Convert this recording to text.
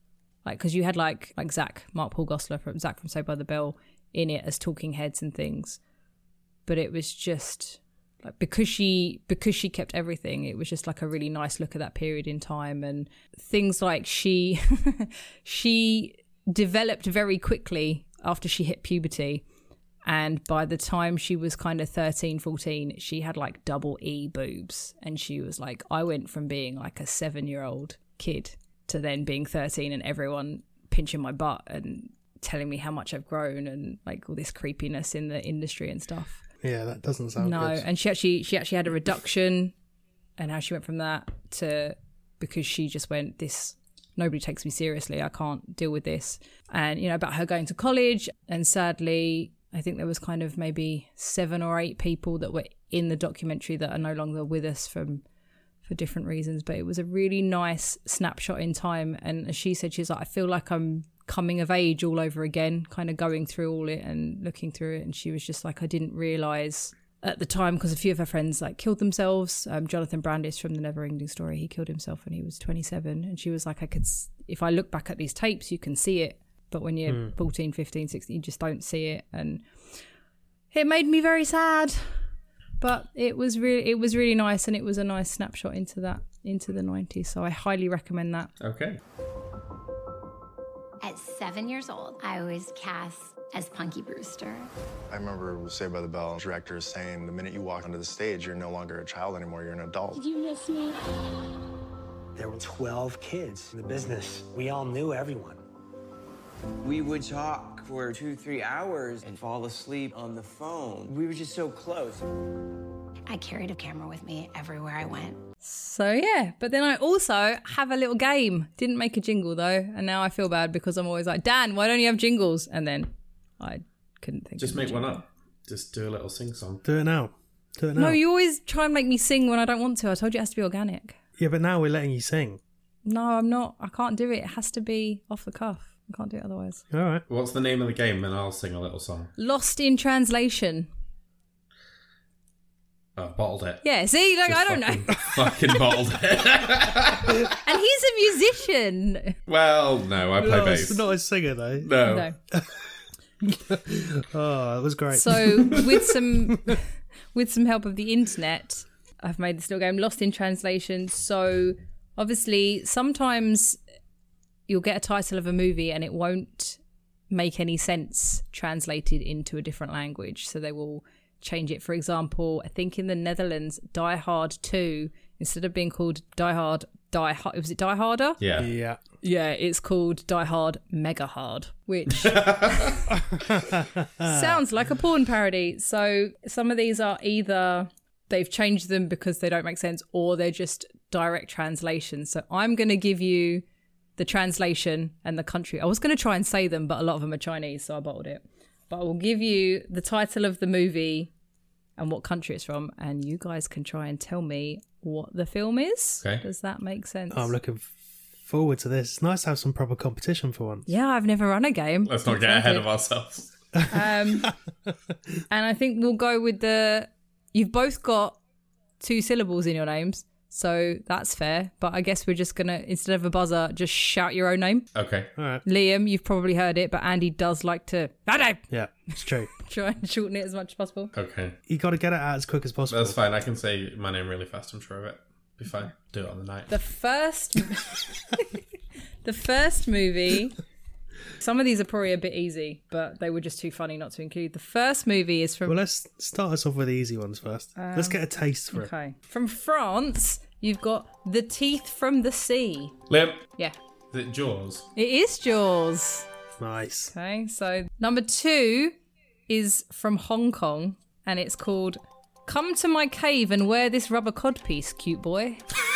like because you had like like Zach Mark Paul Gossler from Zach from So by the Bell in it as talking heads and things, but it was just like because she because she kept everything, it was just like a really nice look at that period in time and things like she she developed very quickly after she hit puberty and by the time she was kind of 13 14 she had like double e boobs and she was like i went from being like a seven year old kid to then being 13 and everyone pinching my butt and telling me how much i've grown and like all this creepiness in the industry and stuff Yeah, that doesn't sound no Oh, good. and she actually she actually had a reduction and how she went from that to because she just went this nobody takes me seriously i can't deal with this and you know about her going to college and sadly i think there was kind of maybe seven or eight people that were in the documentary that are no longer with us from for different reasons but it was a really nice snapshot in time and as she said she's like i feel like i'm coming of age all over again, kind of going through all it and looking through it. And she was just like, I didn't realize at the time because a few of her friends like killed themselves. Um, Jonathan Brandis from the Never Ending Story, he killed himself when he was 27. And she was like, I could, s- if I look back at these tapes, you can see it. But when you're 14, 15, 16, you just don't see it. And it made me very sad. But it was really, it was really nice, and it was a nice snapshot into that, into the '90s. So I highly recommend that. Okay. At seven years old, I was cast as Punky Brewster. I remember with Saved by the Bell director saying, the minute you walk onto the stage, you're no longer a child anymore, you're an adult. You miss me? There were 12 kids in the business. We all knew everyone. We would talk for two, three hours and fall asleep on the phone. We were just so close. I carried a camera with me everywhere I went. So yeah, but then I also have a little game. Didn't make a jingle though, and now I feel bad because I'm always like, Dan, why don't you have jingles? And then I couldn't think. Just of a make one jingle. up. Just do a little sing song. Do it now. Do it now. No, you always try and make me sing when I don't want to. I told you it has to be organic. yeah, but now we're letting you sing. No, I'm not. I can't do it. It has to be off the cuff. I can't do it otherwise. All right. What's the name of the game? And I'll sing a little song. Lost in translation. Oh, bottled it. Yeah. See, like Just I don't fucking, know. Fucking bottled it. And he's a musician. well, no, I play No, bass. it's not a singer though. no. No. Oh, it was great. So with some with some help of the internet, I've made this little game lost in translation. So obviously sometimes you'll get a title of a movie and it won't make any sense translated into a different language. So they will change it. For example, I think in the Netherlands, Die Hard 2, instead of being called Die Hard, Die Hard, was it Die Harder? Yeah. yeah. Yeah, it's called Die Hard Mega Hard, which sounds like a porn parody. So some of these are either they've changed them because they don't make sense or they're just direct translations. So I'm going to give you the translation and the country. I was going to try and say them, but a lot of them are Chinese, so I bottled it. But I will give you the title of the movie and what country it's from, and you guys can try and tell me what the film is. Okay. Does that make sense? I'm looking f- forward to this. It's nice to have some proper competition for once. Yeah, I've never run a game. Let's not get ahead of ourselves. Um, and I think we'll go with the. You've both got two syllables in your names, so that's fair. But I guess we're just gonna instead of a buzzer, just shout your own name. Okay. All right. Liam, you've probably heard it, but Andy does like to I don't know, Yeah, it's true. try and shorten it as much as possible. Okay. you got to get it out as quick as possible. That's fine. I can say my name really fast. I'm sure of it. Be fine. Do it on the night. The first, the first movie. Some of these are probably a bit easy, but they were just too funny not to include. The first movie is from Well, let's start us off with the easy ones first. let's get a taste for Um, Okay. From France, you've got The Teeth from the Sea. Limp. Yeah. Is it Jaws? It is Jaws. it. Nice. Okay, so number two is from Hong Kong and it's called Come to My Cave and Wear This Rubber Codpiece, Cute Boy.